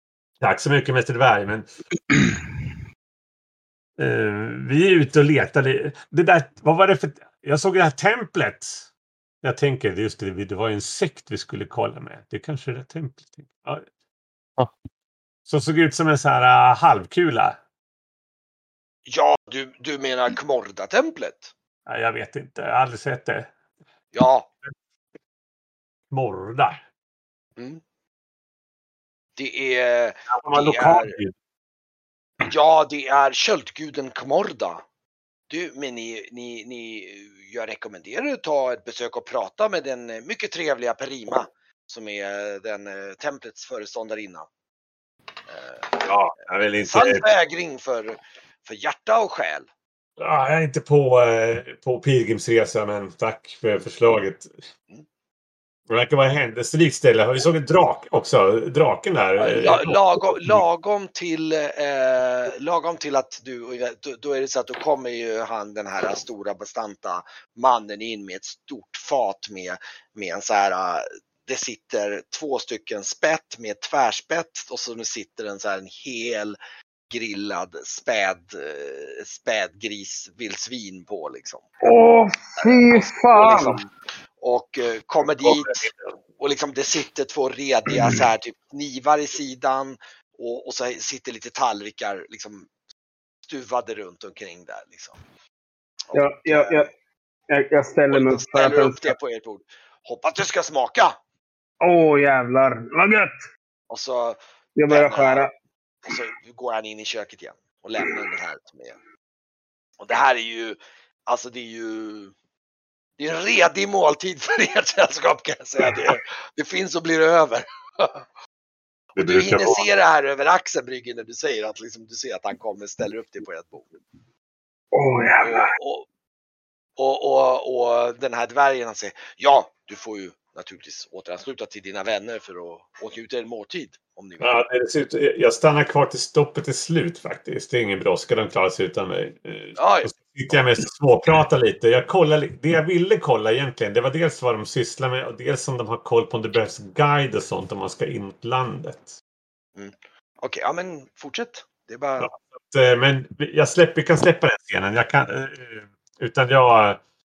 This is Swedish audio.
Tack så mycket Mäster Dvärg. Men... Eh, vi är ute och letar. Det där, vad var det för... Jag såg det här templet. Jag tänker, just det, det var ju en sekt vi skulle kolla med. Det kanske är det templet. Ja. Ja. Som såg ut som en sån här uh, halvkula. Ja, du, du menar Kmorda-templet? Ja, jag vet inte, jag har aldrig sett det. Ja. Morda. Mm. Det är, var Det är- ja det är köldguden Kmorda. Du, men ni, ni, ni, jag rekommenderar att ta ett besök och prata med den mycket trevliga Perima som är den eh, templets föreståndarinna. Eh, Ja, jag vill inte... Sann vägring för, för hjärta och själ. Ja, jag är inte på, eh, på pilgrimsresa, men tack för förslaget. Mm. Det verkar vara händelserikt ställe. Vi såg en drake också. Draken där. eh, La, lagom, lagom, till, eh, lagom till att du, då, då är det så att då kommer ju han den här stora bastanta mannen in med ett stort fat med, med en så här, eh, det sitter två stycken spett med tvärspett och så sitter en så här en hel grillad späd, eh, spädgris, vildsvin på liksom. Åh, fy Och, fan! liksom, och eh, kommer dit och liksom det sitter två rediga så här typ knivar i sidan och, och så sitter lite tallrikar liksom stuvade runt omkring där liksom. Och, Jag, jag, jag, jag, jag ställer mig upp ställer upp det på ert bord. Hoppas du ska smaka! Åh jävlar, vad gött! Och så, Jag börjar skära. och så går han in i köket igen och lämnar den här till mig. Och det här är ju, alltså det är ju det är en redig måltid för ert sällskap kan jag säga. Det, det finns och blir över. Det Och du hinner vara. se det här över axeln Brygge när du säger att liksom, du ser att han kommer och ställer upp det på ert bord. Åh jävlar. Och, och, och, och, den här dvärgen han säger ja, du får ju naturligtvis återansluta till dina vänner för att åtnjuta en måltid om ni vill. Ja, det ser ut, jag stannar kvar till stoppet är slut faktiskt. Det är ingen brådska. De klarar sig utan mig. Eh, så sitter jag mest och småpratar lite. Jag kollar, det jag ville kolla egentligen, det var dels vad de sysslar med och dels om de har koll på om det behövs guide och sånt om man ska in i landet. Okej, ja men fortsätt. Det är bara... Ja. Eh, Men jag släpper, vi kan släppa den scenen. Jag kan, eh, utan jag,